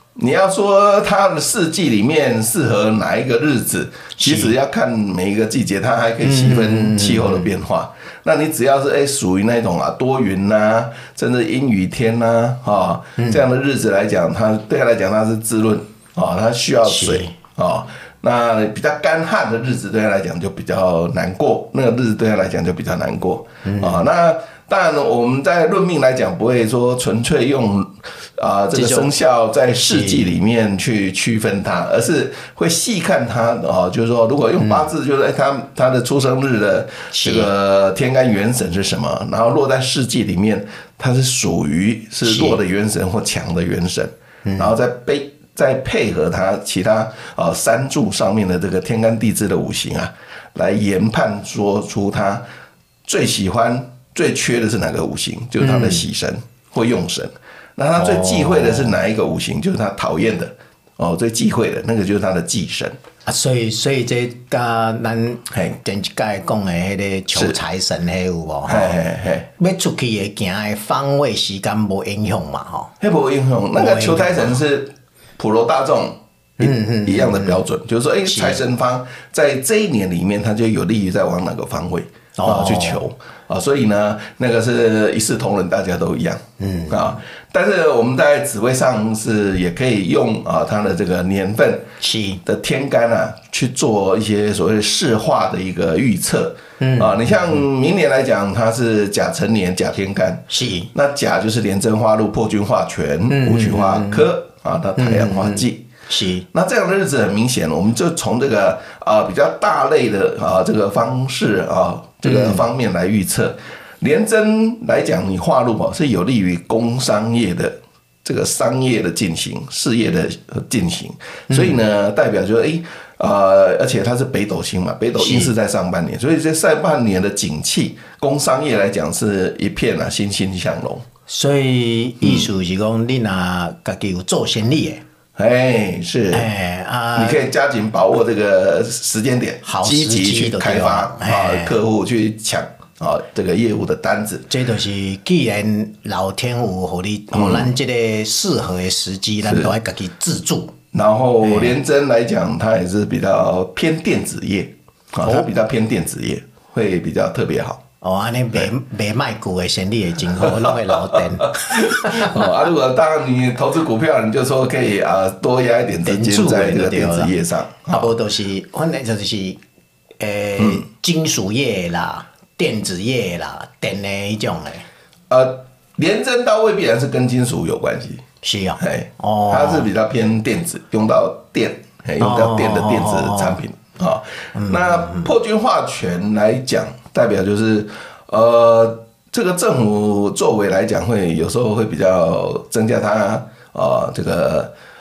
你要说它的四季里面适合哪一个日子，其实要看每一个季节，它还可以细分气候的变化。那你只要是哎属于那种啊多云呐、甚至阴雨天呐、啊，哦这样的日子来讲，它对它来讲它是滋润哦，它需要是水哦。那比较干旱的日子对他来讲就比较难过，那个日子对他来讲就比较难过啊、哦。那当然，我们在论命来讲，不会说纯粹用啊、这个这就生肖在世纪里面去区分它，而是会细看它哦。就是说，如果用八字，就是哎它它的出生日的这个呃天干元神是什么，然后落在世纪里面，它是属于是是弱的元神或强的元神，然后再被。再配合它其他呃三柱上面的这个天干地支的五行啊，来研判说出它最喜欢、最缺的是哪个五行，就是他的喜神或用神。那他最忌讳的是哪一个五行？就是他讨厌的哦，最忌讳的那个就是他的忌神。啊，所以所以这甲咱嘿前一届讲的迄个求财神迄有无？吼嘿嘿嘿，要出去的行的方位时间无影响嘛吼。黑婆英雄那个求财神是普罗大众。一一样的标准，嗯就是说，哎，财神方在这一年里面，他就有利于在往哪个方位啊哦去求啊，所以呢，那个是一视同仁，大家都一样，嗯啊。但是我们在紫微上是也可以用啊，它的这个年份是的天干啊，去做一些所谓市化的一个预测。嗯啊，你像明年来讲，它是甲辰年甲天干，是，那甲就是廉贞化禄、破军化权、武曲化科啊，那太阳化嗯忌。是那这样的日子很明显，我们就从这个啊、比较大类的啊、这个方式啊、这个方面来预测。廉贞来讲，你化禄哦是有利于工商业的这个商业的进行、事业的呃进行，所以呢，代表就是诶呃，而且它是北斗星嘛，北斗运势在上半年，所以这上半年的景气，工商业来讲是一片啊欣欣向荣。所以意思是讲，你若家己有做生意的，哎，是，哎啊你可以加紧把握这个时间点，好积时极机去就对开发了哎啊，客户去抢啊这个业务的单子。这就是既然老天有互你，互咱即个适合的时机，咱都爱家己自助。然后哎连真来讲，它也是比较偏电子业啊，它比较偏电子业会比较特别好。哦，安尼卖卖卖股的生意会真好，拢会老电。哦啊，如果当然你投资股票，你就说可以啊多压一点资点金注在哎这个就对电子了业上。啊，无就是，反正就是，诶、嗯金属业啦、电子业啦、电的迄种诶，呃，连针到位必然是跟金属有关系。是哦。哎，哦它是比较偏电子，用到电，哎，用到电的电子产品哦啊。嗯那破军化权来讲，代表就是呃，这个政府作为来讲，会有时候会比较增加它呃这个